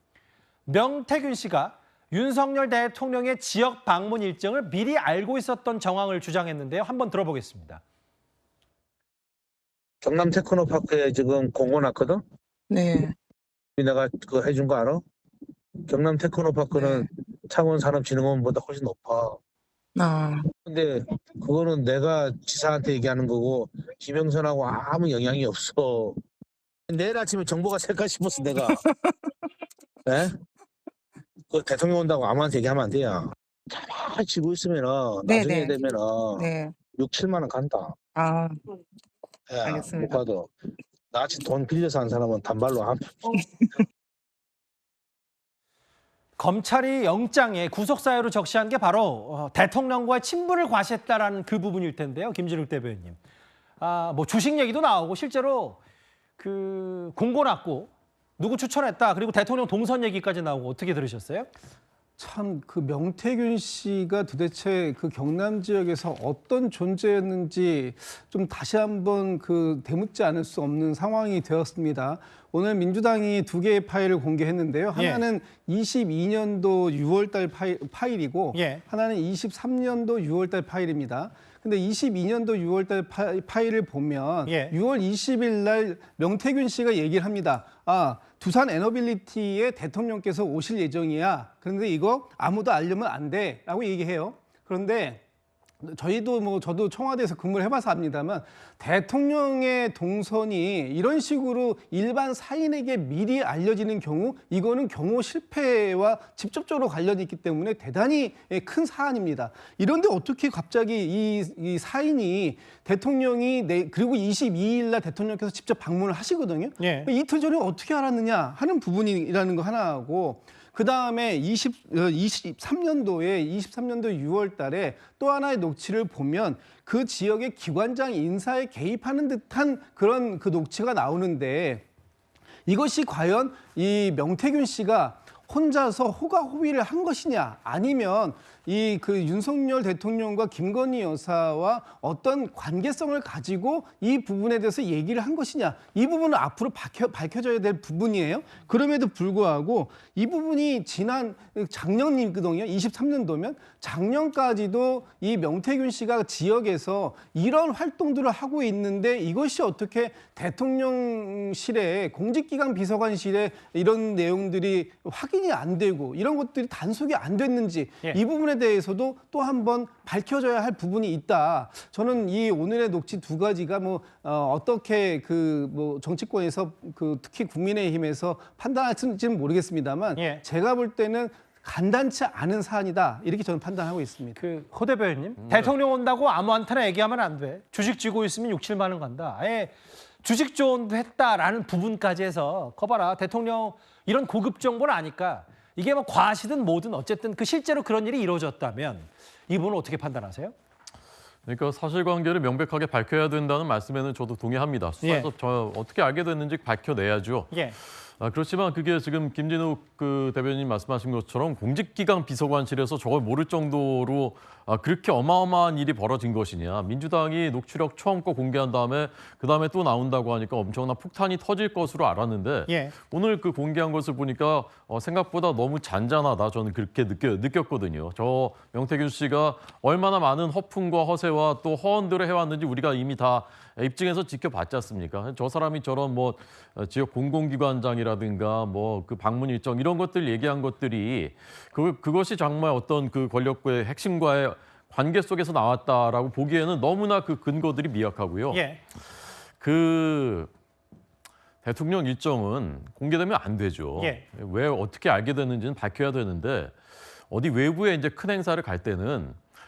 명태균 씨가 윤석열 대통령의 지역 방문 일정을 미리 알고 있었던 정황을 주장했는데요. 한번 들어보겠습니다. 경남 테크노파크에 지금 공고 났거든? 네. 내가 그거 해준 거 알아? 경남 테크노파크는 창원 산업진흥원보다 훨씬 높아. 아, 근데 그거는 내가 지사한테 얘기하는 거고 김영선하고 아무 영향이 없어. 내일 아침에 정보가 셀까 싶었어 내가. 예? 그 대통령 온다고 아무한테 얘기하면 안 돼요. 가만히 지고 있으면은 나중에 네네. 되면은 네. 6, 7만 원 간다. 아, 예, 알겠습니다. 못 가도 나같이 돈 빌려서 한 사람은 단발로 한 검찰이 영장에 구속사유로 적시한 게 바로 어, 대통령과의 친분을 과시했다라는 그 부분일 텐데요. 김진욱 대변인. 아, 뭐 주식 얘기도 나오고 실제로 그 공고 났고 누구 추천했다 그리고 대통령 동선 얘기까지 나오고 어떻게 들으셨어요? 참 그 명태균 씨가 도대체 그 경남 지역에서 어떤 존재였는지 좀 다시 한번 그 되묻지 않을 수 없는 상황이 되었습니다. 오늘 민주당이 두 개의 파일을 공개했는데요. 예. 하나는 22년도 6월달 파일, 파일이고 예. 하나는 23년도 6월달 파일입니다. 근데 22년도 6월달 파- 파일을 보면 예. 6월 20일 날 명태균 씨가 얘기를 합니다. 아, 두산 에너빌리티에 대통령께서 오실 예정이야. 그런데 이거 아무도 알려면 안 돼. 라고 얘기해요. 그런데 저희도 뭐 저도 청와대에서 근무를 해봐서 압니다만 대통령의 동선이 이런 식으로 일반 사인에게 미리 알려지는 경우 이거는 경호 실패와 직접적으로 관련이 있기 때문에 대단히 큰 사안입니다. 이런데 어떻게 갑자기 이, 이 사인이 대통령이 내 그리고 22일 날 대통령께서 직접 방문을 하시거든요. 예. 이틀 전에 어떻게 알았느냐 하는 부분이라는 거 하나하고 그 다음에 20, 어, 23년도에 23년도 6월 달에 또 하나의 녹취를 보면 그 지역의 기관장 인사에 개입하는 듯한 그런 그 녹취가 나오는데 이것이 과연 이 명태균 씨가 혼자서 호가호비를 한 것이냐 아니면 이 그 윤석열 대통령과 김건희 여사와 어떤 관계성을 가지고 이 부분에 대해서 얘기를 한 것이냐 이 부분은 앞으로 밝혀, 밝혀져야 될 부분이에요. 그럼에도 불구하고 이 부분이 지난 작년이거든요. 23년도면 작년까지도 이 명태균 씨가 지역에서 이런 활동들을 하고 있는데 이것이 어떻게 대통령실에 공직기강 비서관실에 이런 내용들이 확인 이 안 되고 이런 것들이 단속이 안 됐는지 예. 이 부분에 대해서도 또 한번 밝혀져야 할 부분이 있다. 저는 이 오늘의 녹취 두 가지가 뭐 어, 어떻게 그 뭐 정치권에서 그 특히 국민의힘에서 판단할지는 모르겠습니다만 예. 제가 볼 때는 간단치 않은 사안이다 이렇게 저는 판단하고 있습니다. 그호 대변인님 대통령 온다고 아무한테나 얘기하면 안 돼. 주식 쥐고 있으면 6, 7만 원 간다. 아예 주식 조언도 했다라는 부분까지 해서 거봐라 대통령 이런 고급 정보를 아니까 이게 뭐 과시든 뭐든 어쨌든 그 실제로 그런 일이 이루어졌다면 이분은 어떻게 판단하세요? 그러니까 사실관계를 명백하게 밝혀야 된다는 말씀에는 저도 동의합니다. 수사에서 저 어떻게 알게 됐는지 밝혀내야죠. 예. 아, 그렇지만 그게 지금 김진욱 그 대변인 말씀하신 것처럼 공직기강 비서관실에서 저걸 모를 정도로 아, 그렇게 어마어마한 일이 벌어진 것이냐. 민주당이 녹취록 처음 거 공개한 다음에 그 다음에 또 나온다고 하니까 엄청난 폭탄이 터질 것으로 알았는데 예. 오늘 그 공개한 것을 보니까 어, 생각보다 너무 잔잔하다. 저는 그렇게 느껴, 느꼈거든요. 저 명태균 씨가 얼마나 많은 허풍과 허세와 또 허언들을 해왔는지 우리가 이미 다 입증해서 지켜봤지 않습니까? 저 사람이 저런 뭐 어, 지역 공공기관장이라 든가 뭐 그 방문 일정 이런 것들 얘기한 것들이 그 그것이 정말 어떤 그 권력과의 핵심과의 관계 속에서 나왔다라고 보기에는 너무나 그 근거들이 미약하고요. 예. 그 대통령 일정은 공개되면 안 되죠. 예. 왜 어떻게 알게 됐는지는 밝혀야 되는데 어디 외부에 이제 큰 행사를 갈 때는